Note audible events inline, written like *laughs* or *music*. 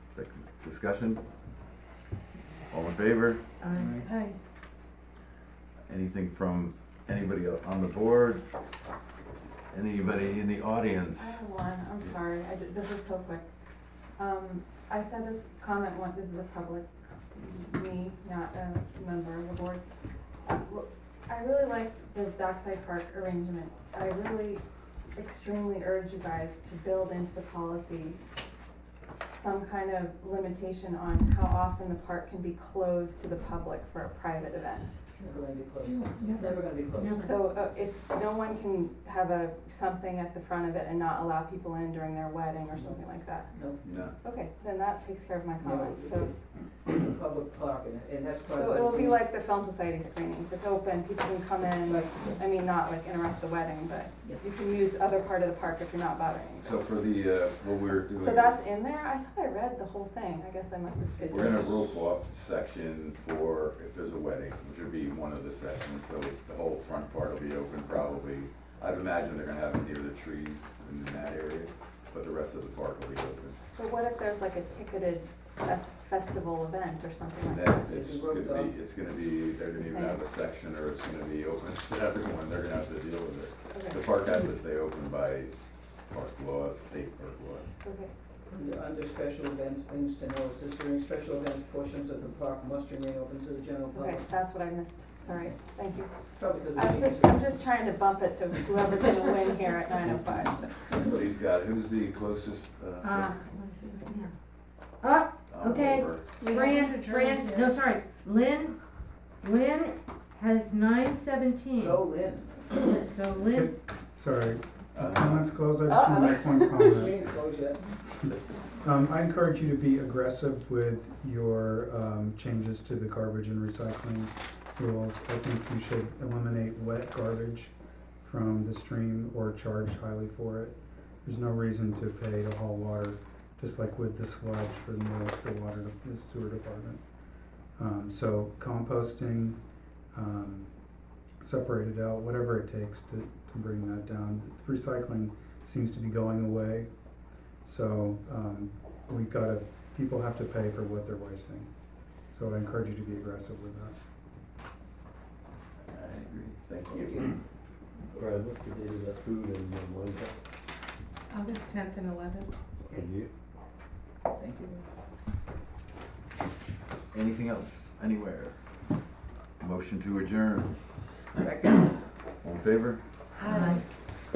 Second. Discussion? All in favor? aye, aye. Anything from anybody on the board? Anybody in the audience? I have one, I'm sorry, I did, this is so quick. Um, I said this comment once, this is a public, me, not a member of the board. Uh, w- I really like the Dockside Park arrangement. I really extremely urge you guys to build into the policy some kind of limitation on how often the park can be closed to the public for a private event. It's never gonna be closed. It's Never, never gonna be closed. never. So uh, if no one can have a, something at the front of it and not allow people in during their wedding or something like that, No, No. okay, then that takes care of my no, comment, so. it's a public park and, and that's part of. So it'll be like the film society screenings, it's open, people can come in, Right. I mean, not like interrupt the wedding, but you can use other part of the park if you're not bothering. anybody. So for the, uh, what we're doing. So that's in there, I thought I read the whole thing, I guess I must have skipped We're in a it. roof off section for if there's a wedding, which would be one of the sections, so the whole front part will be open probably. I'd imagine they're gonna have it near the trees in that area, but the rest of the park will be open. But what if there's like a ticketed fes- festival event or something like And that? then it's It's gonna roped off. be, it's gonna be, they're gonna even have a section or it's gonna be open *laughs* to everyone, they're gonna have to deal with it. Okay, The park has to stay open by park law, state park law. okay. Under- Under special events, things to know, it says during special events, portions of the park must remain open to the general Okay, public. that's what I missed, sorry, thank you. Probably to the I'm just, I'm just trying to bump it to whoever's gonna win here at nine oh five, so. Somebody's got, who's the closest, uh, Ah, let me see right here. I'm okay. over. Fran, Fran, no, sorry, Lynn, Lynn has nine seventeen. Go in. So Lynn, Sorry, Uh, comments closed, I just want to make one We comment. ain't closed yet. Um, I encourage you to be aggressive with your, um, changes to the garbage and recycling rules. I think you should eliminate wet garbage from the stream or charge highly for it. There's no reason to pay to haul water, just like with the sludge for the, mill- the water, the sewer department. Um, so composting, um, separate it out, whatever it takes to, to bring that down. Recycling seems to be going away, so, um, we've gotta, people have to pay for what they're wasting. So I encourage you to be aggressive with that. I agree, thank Thank you. you. All right, what's the date of that food uh, and then Wednesday? August tenth and eleventh. And you? Thank you. Anything else, anywhere? Motion to adjourn, Second. all in favor? Aye.